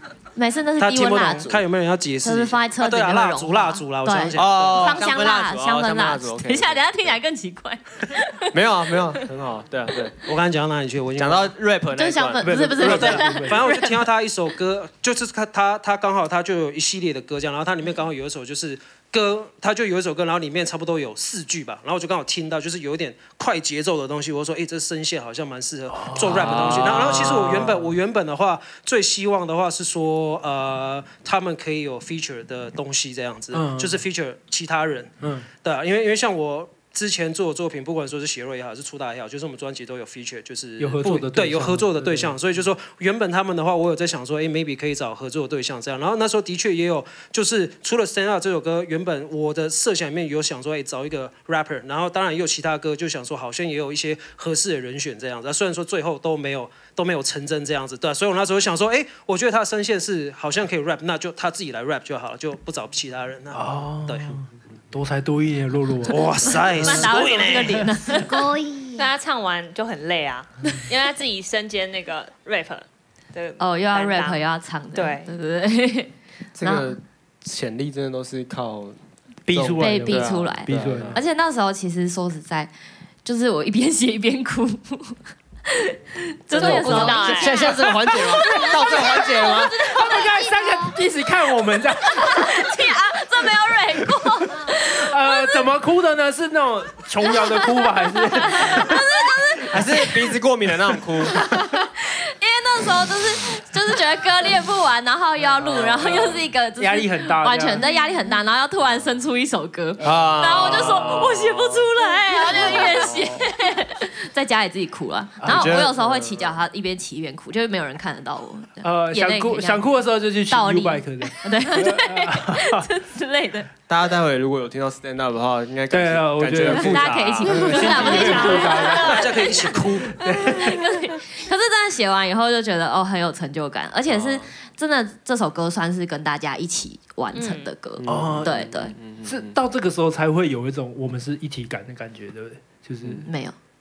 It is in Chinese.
没事，那是他低听温不蜡懂，烛，看有没有人要解释一就下。是放在车啊子对里啊，面蜡融烛化蜡烛啦，我想起来。哦芳香蜡、香氛氛蜡蜡烛 烛。哦，等一下，等一下听起来更奇怪，没有啊，没有啊，很好，对啊，对。我刚才讲到哪里去？我已经讲到 rap 那一段就是香氛，不是不是不是，反正我就听到他一首歌，就是他他他刚好他就有一系列的歌这样，然后他里面刚好有一首就是歌，他就有一首歌，然后里面差不多有四句吧，然后我就刚好听到就是有一点快节奏的东西，我就说哎、这声线好像蛮适合做 rap 的东西。然后然后其实我原本我原本的话最希望的话是说呃他们可以有 feature 的东西这样子，嗯就是 feature 其他人，嗯对啊，因为因为像我。之前做的作品，不管说是邪瑞也好，是出大也好，就是我们专辑都有 feature，就是有合作不的对，对有象合作的对对象，所以就说原本他们的话，我有在想说，哎，maybe 可以找合作的对象这样。然后那时候的确也有，就是除了《Stand Up》这首歌，原本我的设想里面有想说，哎，找一个 rapper，然后当然也有其他歌，就想说好像也有一些合适的人选这样子。啊虽然说最后都没有都没有成真这样子，对啊、所以我那时候想说，哎，我觉得他的声线是好像可以 rap，那就他自己来 rap 就好了，就不找其他人了。哦对，多才多艺的露露， 哇 塞，曼达为什么这个呢？脸呢？可以。那他唱完就很 累啊，因为他自己身兼那个 rap 的哦，又要担当 rap 又要唱的，对对对对，这个潜力真的都是靠逼出来被的，逼出来逼出来 而的，且那时候其实说实在，就是我一边写一边哭，真的有时我候不知道 哎现在现在这个环节吗？到这个环节了吗？他们刚才三个一起看我们这样，啊，这没有 rap 过， 呃，怎么哭的呢？是那种琼瑶的哭吧，还是还是鼻子过敏的那种哭？因为那时候就是就是就是觉得歌练不完，然后又要录，然后又是一个就是哎压力很大哦完全的压力很大，然后要突然生出一首歌，啊然后我就说我写不出来，啊然后就越写， 在家里自己哭了。然我哦后啊觉得我有时候会骑脚踏一边骑一边哭，就是没有人看得到我，呃，眼想泪可以哭这样想哭的时候就去倒立 U bike 的。对对，之类的。大家待会如果有听到 stand up 的话，应该对啊，我觉得很复杂 大家可以一起哭对真的不是一起哭大家可以一起哭。可是真的写完以后就觉得哦很有成就感，而且哦是真的这首歌算是跟大家一起完成的歌，哦对对，嗯是到这个时候才会有一种我们是一体感的感觉，对不对？就是没有，